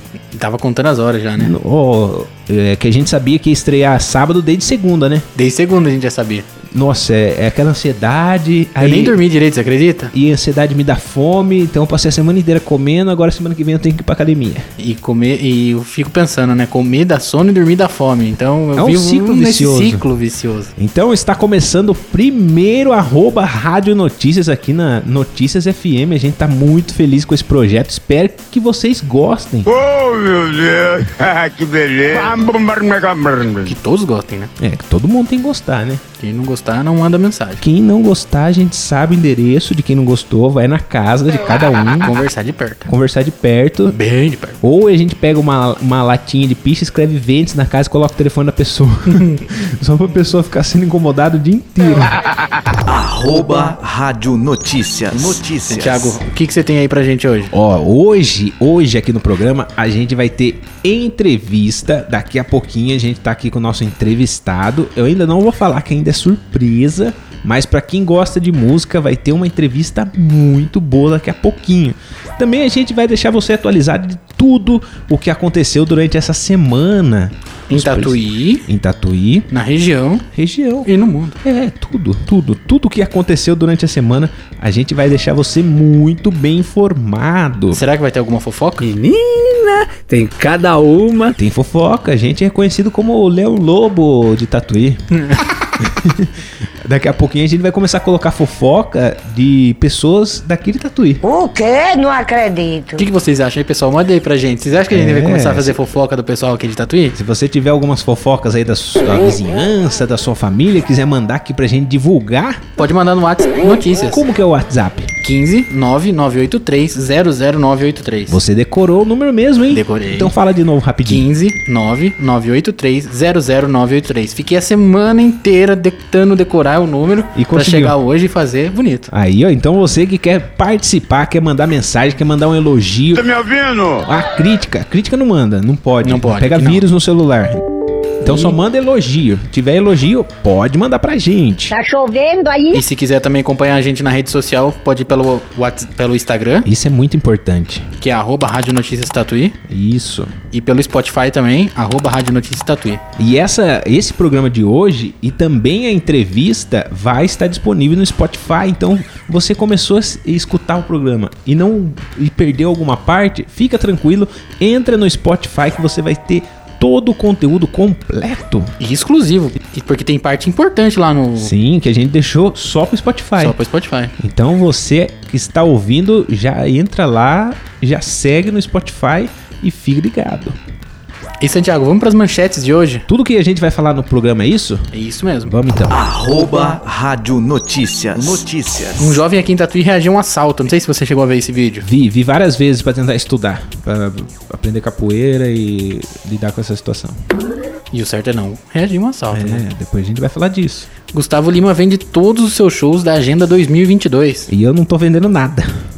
Tava contando as horas já, né? Ó, é que a gente sabia que ia estrear sábado desde segunda, né? Desde segunda a gente já sabia. Nossa, é, é aquela ansiedade. Eu nem dormi direito, você acredita? E a ansiedade me dá fome, então eu passei a semana inteira comendo, agora semana que vem eu tenho que ir pra academia. E comer, e eu fico pensando, né? Comer dá sono e dormir dá fome. Então eu É um vivo ciclo nesse vicioso. ciclo vicioso. Então está começando o primeiro arroba Rádio Notícias aqui na Notícias FM. A gente tá muito feliz com esse projeto. Espero que vocês gostem. Oh, meu Deus! Ah, que beleza! Que todos gostem, né? É, que todo mundo tem que gostar, né? Quem não gostar, não manda mensagem. Quem não gostar, a gente sabe o endereço de quem não gostou, vai na casa de cada um, É Conversar de perto. conversar de perto. Bem de perto. Ou a gente pega uma, uma latinha de picha, escreve ventes na casa e coloca o telefone da pessoa. Só pra pessoa ficar sendo incomodada o dia inteiro. Arroba Rádio Notícias. Notícias. Santiago, o que, que você tem aí pra gente hoje? Ó, hoje, hoje aqui no programa a gente vai ter entrevista. Daqui a pouquinho a gente tá aqui com o nosso entrevistado. Eu ainda não vou falar que ainda é surpresa, mas pra quem gosta de música vai ter uma entrevista muito boa daqui a pouquinho. Também a gente vai deixar você atualizado de tudo o que aconteceu durante essa semana Em Tatuí, em Tatuí, na região região. e no mundo. É, tudo, tudo, tudo que aconteceu durante a semana, a gente vai deixar você muito bem informado. Será que vai ter alguma fofoca? Menina, tem cada uma. Tem fofoca, a gente é conhecido como o Léo Lobo de Tatuí. Daqui a pouquinho a gente vai começar a colocar fofoca de pessoas daqui de Tatuí. O quê? Não acredito. O que, que vocês acham aí, pessoal? Manda aí pra gente. Vocês acham que a gente É. deve começar a fazer fofoca do pessoal aqui de Tatuí? Se você tiver algumas fofocas aí da sua vizinhança, da sua família, quiser mandar aqui pra gente divulgar, Pode mandar no WhatsApp Notícias. como que é o WhatsApp? 15 9983 00983. Você decorou o número mesmo, hein? Decorei. Então fala de novo rapidinho. 15 9983 00983. Fiquei a semana inteira de- tentando decorar o número E pra conseguiu. chegar hoje e fazer bonito. Aí, ó, então você que quer participar, quer mandar mensagem, quer mandar um elogio, Tá me ouvindo? A crítica, crítica não manda, não pode. Não pode, Pega não. vírus no celular. Então só manda elogio. Se tiver elogio, pode mandar pra gente. Tá chovendo aí? E se quiser também acompanhar a gente na rede social, pode ir pelo, Whats- pelo Instagram, Isso é muito importante. que é arroba Rádio Notícias Tatuí, Isso. e pelo Spotify também, arroba Rádio Notícias Tatuí. E essa, esse programa de hoje e também a entrevista vai estar disponível no Spotify. Então, você começou a s- escutar o programa e não e perdeu alguma parte, fica tranquilo, entra no Spotify que você vai ter todo o conteúdo completo. E exclusivo, e porque tem parte importante lá no... Sim, que a gente deixou só pro Spotify. Só pro Spotify. Então você que está ouvindo, já entra lá, já segue no Spotify e fique ligado. E Santiago, vamos pras manchetes de hoje? Tudo que a gente vai falar no programa é isso? É isso mesmo. Vamos então. Arroba Rádio Notícias. Notícias. Um jovem aqui em Tatuí reagiu a um assalto. Não sei se você chegou a ver esse vídeo. Vi, vi várias vezes para tentar estudar, para aprender capoeira e lidar com essa situação. E o certo é não reagir a um assalto, né? É, depois a gente vai falar disso. Gustavo Lima vende todos os seus shows da Agenda 2022. E eu não tô vendendo nada.